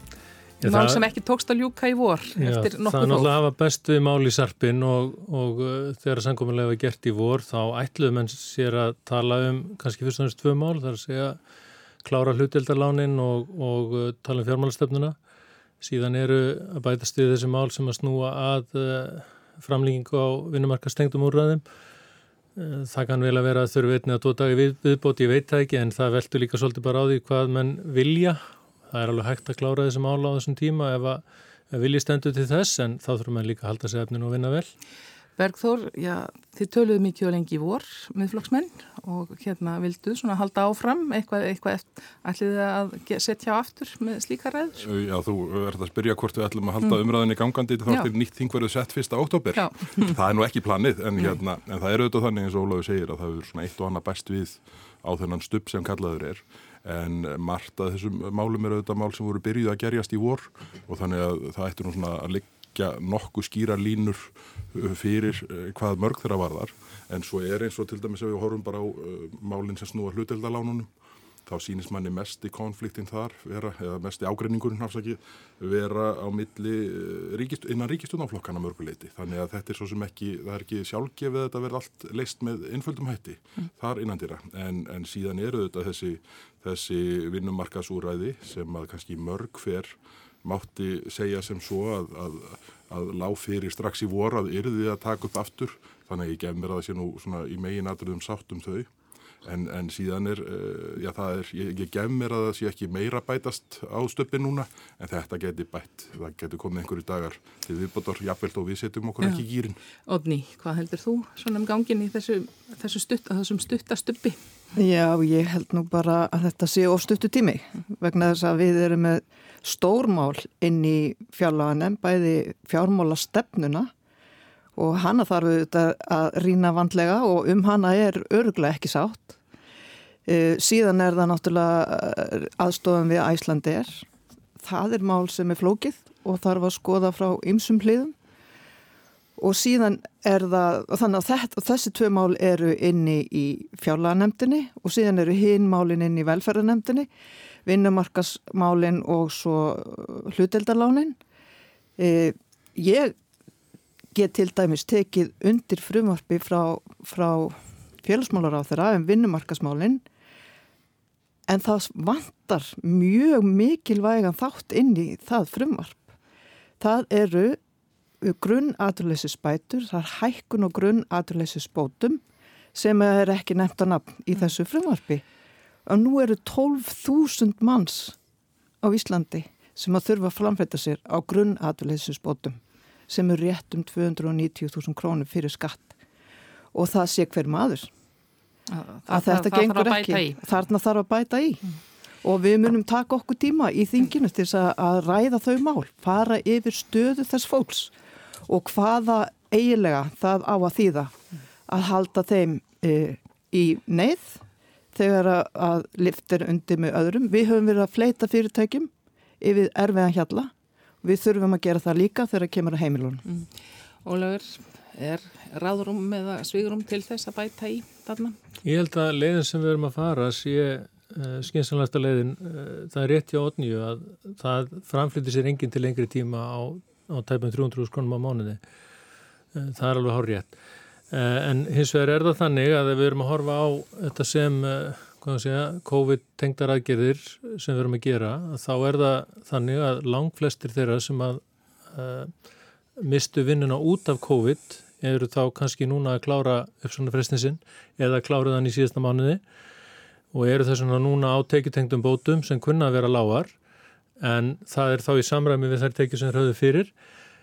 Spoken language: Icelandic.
Já, mál sem ekki tókst að ljúka í vor já, eftir nokkuð þó. Það er náttúrulega að hafa best við mál í sarpin og, og uh, þegar sangominlega var gert í vor þá ætluðum enn sér að tala um kannski fyrst og næst tvö mál, það er að segja klára hlutildarlánin og, og uh, tala um fjármálastefnuna. Síðan eru að bætast við þessi mál sem að snúa að uh, framlýkingu á vinnumarkastengdum úrræðum. Uh, það kann vel að vera að þurfi einni að tóta dagi við, viðbóti, ég veit það ekki, en það veldur líka svolítið bara á því hvað menn vilja það er alveg hægt að klára þessum ála á þessum tíma ef að, að vilji stendur til þess en þá þurfum við líka að halda sig efnin og vinna vel. Bergþór, já, þið töluðu mikið og lengi í vor með flokksmenn og hérna vildu svona halda áfram eitthvað, eitthvað ætlið að setja aftur með slíka ræður? Já, þú ert að spyrja hvort við ætlum að halda mm. umræðinni gangandi þá er nýtt þing verið sett fyrsta oktober. það er nú ekki planið en, hérna, en það er auðvitað þannig eins og Óláfi segir að það er svona eitt og annað bæst við á þennan stupp sem kallaður er en margt að þessum málum er auðvitað mál sem voru byrjuð að gerjast í vor og þannig að það ættur nú svona að liggja nokkuð skýra línur uh, fyrir uh, hvað mörg þeirra varðar. En svo er eins og til dæmis ef við horfum bara á uh, málinn sem snúa hluteldalánunum þá sínist manni mest í konfliktin þar vera, eða mest í ágreiningurinn hafsaki vera á milli ríkist, innan ríkistunaflokkana mörguleiti þannig að þetta er svo sem ekki, það er ekki sjálfgefið að þetta verði allt leist með innföldum hætti mm. þar innandira en, en síðan eru þetta þessi, þessi vinnumarkasúræði sem að kannski mörg fer mátti segja sem svo að, að, að lág fyrir strax í vor að yrði að taka upp aftur. Þannig að ég gef mér að það sé nú í megin aðröðum sátt um þau En, en síðan er, uh, já það er, ég, ég gef mér að það sé ekki meira bætast á stöppi núna en þetta geti bætt, það geti komið einhverju dagar til viðbótar, jáfnveld og við setjum okkur já. ekki gýrin. Odni, hvað heldur þú svona um gangin í þessu, þessu stutt, þessum stuttastöppi? Já, ég held nú bara að þetta sé of stuttu tími vegna þess að við erum með stórmál inn í fjárlaganum, bæði fjármála stefnuna og hana þarf auðvitað að rína vandlega og um hana er öruglega ekki sátt. Uh, síðan er það náttúrulega eh, aðstofan við Æslandi er. Það er mál sem er flókið og þarf að skoða frá ymsum hliðum og síðan er það, þannig að þetta, þessi tvö mál eru inni í fjárlaganemdini og síðan eru hinn málinn inn í velferðanemdini, vinnumarkasmálinn og svo hluteldalánin. Uh, ég get til dæmis tekið undir frumvarfi frá, frá félagsmálar á þeirra en um vinnumarkasmálinn en það vantar mjög mikilvægan þátt inn í það frumvarp. Það eru grunn aturleysisbætur, það er hækkun og grunn aturleysisbótum sem er ekki nefnt að nafn í mm. þessu frumvarfi. Og nú eru 12.000 manns á Íslandi sem að þurfa að framfætta sér á grunn aturleysisbótum sem er rétt um 290.000 krónur fyrir skatt. Og það sé hver maður. Að, að þetta það gengur ekki. þarna þarf að bæta í. Mm. og við munum taka okkur tíma í þinginu til að, að ræða þau mál fara yfir stöðu þess fólks og hvaða eiginlega það á að þýða að halda þeim e, í neyð þegar að, að liftir undir með öðrum. Við höfum verið að fleita fyrirtækjum yfir erfiðan hjalla við þurfum að gera það líka þegar það kemur að heimilunum. Mm. Ólaugur, er ráðrum eða svigurum til þess að bæta í þarna? Ég held að leiðin sem við erum að fara sé uh, skynsanlæsta leiðin, uh, það er rétt hjá otnju að það framflyttir sér enginn til lengri tíma á, á tæpum 300 skronum á mánuði. Uh, það er alveg hár rétt. En hins vegar er það þannig að við erum að horfa á þetta sem COVID-tengdar aðgerðir sem við erum að gera, þá er það þannig að langt flestir þeirra sem að uh, mistu vinnuna út af COVID eru þá kannski núna að klára uppsvonarfrestinsinn eða klára þann í síðasta mánuði og eru þess að núna á tekjutengdum bótum sem kunna að vera lágar en það er þá í samræmi við þær tekið sem er höfðu fyrir.